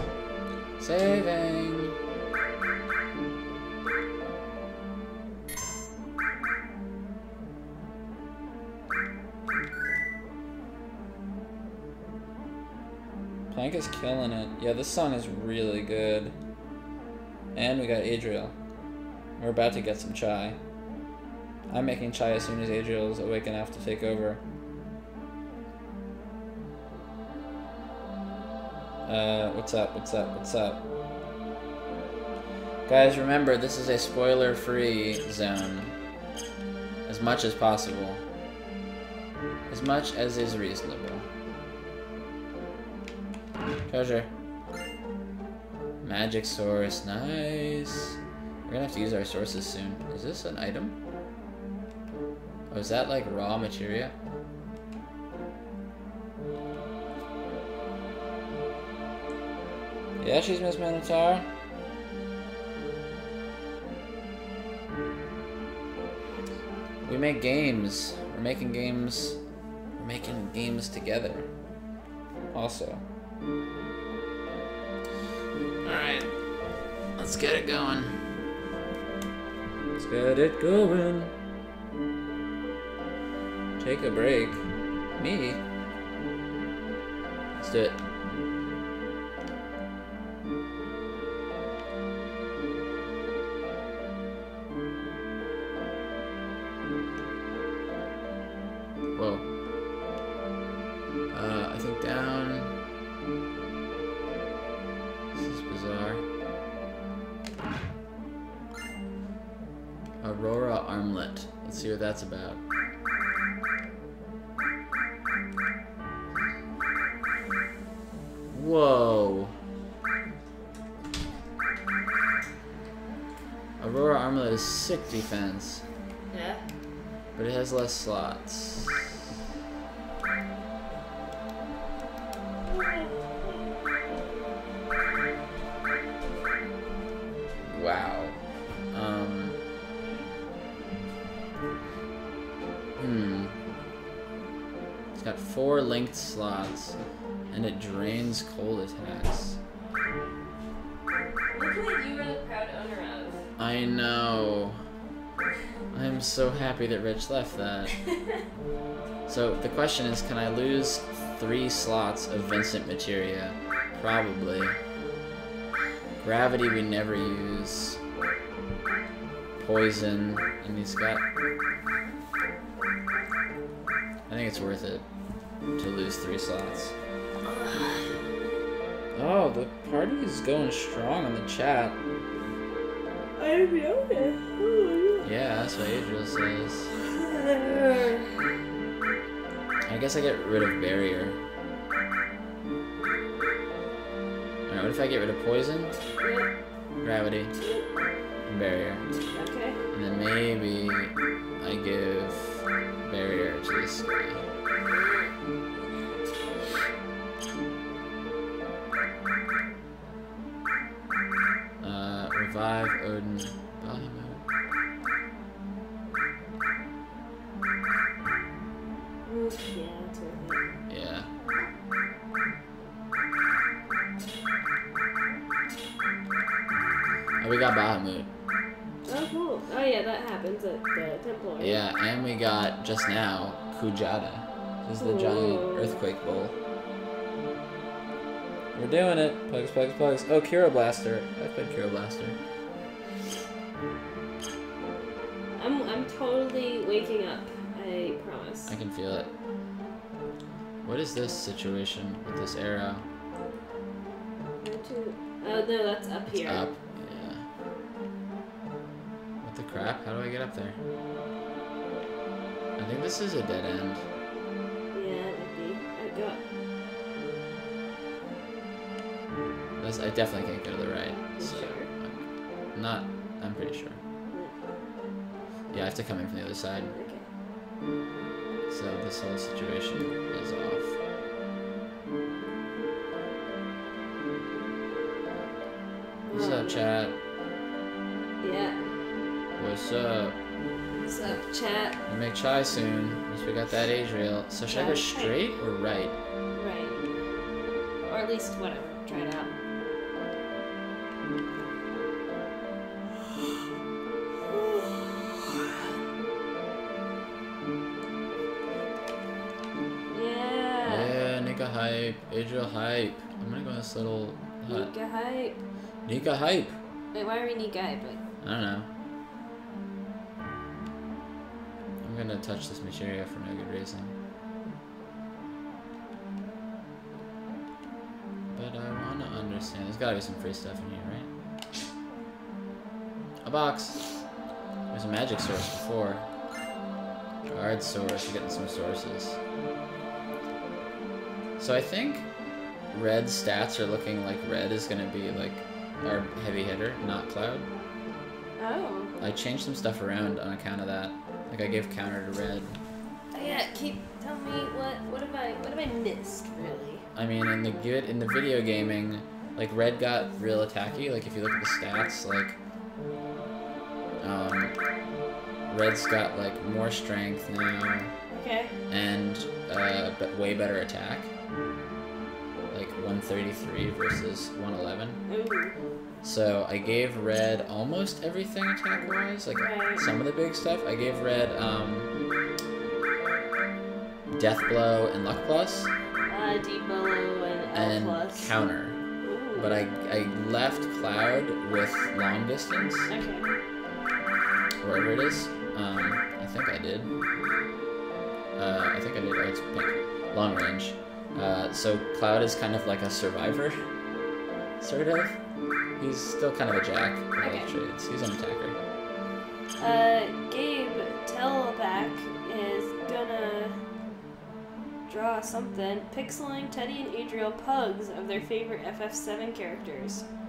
Plank is killing it. Yeah, this song is really good. And we got Adriel. We're about to get some chai. I'm making chai as soon as Adriel's awake enough to take over. Uh, what's up? What's up? What's up? Guys, remember, this is a spoiler-free zone. As much as possible. As much as is reasonable. Treasure. Magic source, nice. We're gonna have to use our sources soon. Is this an item? Oh, is that like raw materia? Yeah, she's Miss Minotaur. We make games. We're making games. We're making games together. Also. Alright. Let's get it going. Let's get it going. Take a break. Me? Let's do it. Slots, and it drains cold attacks. Look you were the proud owner of. I know. I'm so happy that Rich left that. So the question is, can I lose three slots of Vincent materia? Probably. Gravity we never use. Poison, and he's got. I think it's worth it to lose three slots. Oh, the party is going strong on the chat. I know it. Yeah, that's what Adriel says. I guess I get rid of barrier. Alright, what if I get rid of poison, gravity, and barrier? Okay. And then maybe I give barrier to this guy. Uh, revive Odin. Yeah. Yeah. Oh, we got Bahamut. Oh, cool. Oh, yeah, that happens at the temple. Yeah, and we got just now Kujata. This is the giant earthquake bowl. We're doing it. Plugs, plugs, plugs. Oh, Kira Blaster. I've played Kira Blaster. I'm, I'm totally waking up. I promise. I can feel it. What is this situation with this arrow? Oh, no, that's up It's here. up. Yeah. What the crap? How do I get up there? I think this is a dead end. Might be. I definitely can't go to the right. So sure? I'm not. I'm pretty sure. Yeah, I have to come in from the other side. Okay. So this whole situation is off. What's up, chat? Yeah. What's up? What's up, chat? We make chai soon. Once we got that Adriel. So should I go straight or right? Right. Or at least whatever. try it out. Yeah. Yeah, Nika hype, Adriel hype. I'm gonna go in this little hut. Nika hype. Nika hype. Wait, why are we Nika hype? Like, I don't know. Touch this materia for no good reason. But I wanna understand. There's gotta be some free stuff in here, right? A box. There's a magic source before. Guard source. You're getting some sources. So I think red stats are looking like red is gonna be like our heavy hitter, not cloud. oh. I changed some stuff around on account of that. Like I gave counter to red. Yeah, keep tell me what what have I what have I missed really? I mean, in the good in the video gaming, like red got real attacky. Like if you look at the stats, like um, red's got like more strength now Okay. and uh, but way better attack. Like 133 versus 111. Ooh. So I gave red almost everything attack wise, like Right. some of the big stuff. I gave red um, death blow and luck plus Uh, deep below and L and plus. counter. Ooh. But I, I left cloud with long distance, Okay. wherever it is. Um, I think I did. Uh, I think I did. Oh, it's pink. Long range. Uh, so cloud is kind of like a survivor, sort of. He's still kind of a jack of all Okay. trades. He's an attacker. Uh, Gabe Telepack is gonna draw something. Pixeling Teddy and Adriel pugs of their favorite FF7 characters.